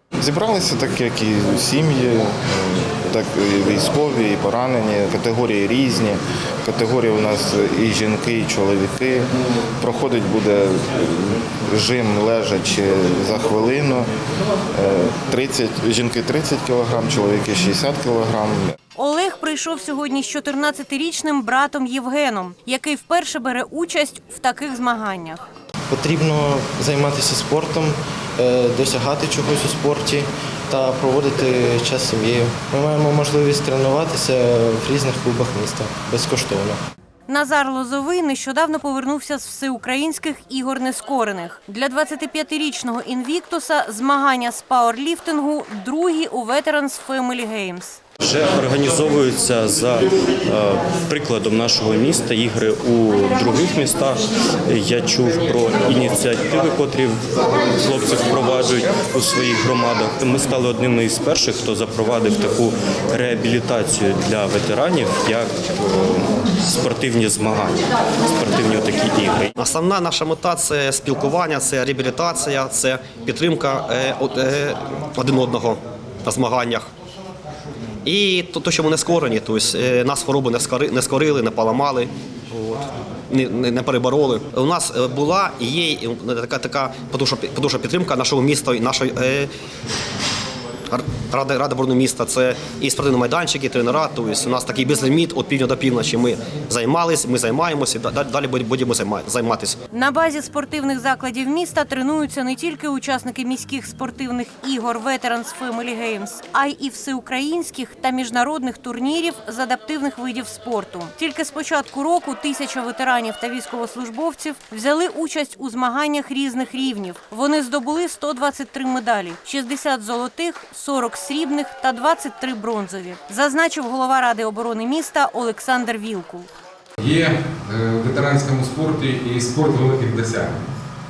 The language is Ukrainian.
Зібралися так, як і сім'ї, е, так і військові, і поранені. Категорії різні. Категорії у нас і жінки, і чоловіки. Проходить буде жим лежачи за хвилину. Е, 30, жінки 30 кг, чоловіки 60 кг. Олег прийшов сьогодні з 14-річним братом Євгеном, який вперше бере участь в таких змаганнях. Потрібно займатися спортом, е, досягати чогось у спорті та проводити час з сім'єю. Ми маємо можливість тренуватися в різних клубах міста безкоштовно. Назар Лозовий нещодавно повернувся з всеукраїнських ігор нескорених. Для 25-річного інвіктуса змагання з пауерліфтингу другі у Veterans Family Games. Вже організовуються за е, прикладом нашого міста ігри у других містах. Я чув про ініціативи, котрі хлопці впроваджують у своїх громадах. Ми стали одними із перших, хто запровадив таку реабілітацію для ветеранів, як е, спортивні змагання, спортивні такі ігри. Основна наша мета це спілкування, це реабілітація, це підтримка е, один одного на змаганнях. І то, то що не скорені, тобто е, нас хвороби не, скори, не скорили, не поламали, от, не, не, не перебороли. У нас е, була і є така, така подушна, подушна підтримка нашого міста, і нашої е, Рада, Рада оборони міста це і спортивні майданчики, і тренера. Тобто у нас такий безліміт від півдня до півночі. Ми займалися, ми займаємося, далі будемо займа- займатися. На базі спортивних закладів міста тренуються не тільки учасники міських спортивних ігор Veterans Family Games, а й і всеукраїнських та міжнародних турнірів з адаптивних видів спорту. Тільки з початку року тисяча ветеранів та військовослужбовців взяли участь у змаганнях різних рівнів. Вони здобули 123 медалі: 60 золотих, 40 срібних та 23 бронзові. Зазначив голова ради оборони міста Олександр Вілкул. Є е, в ветеранському спорті і спорт великих досягнень.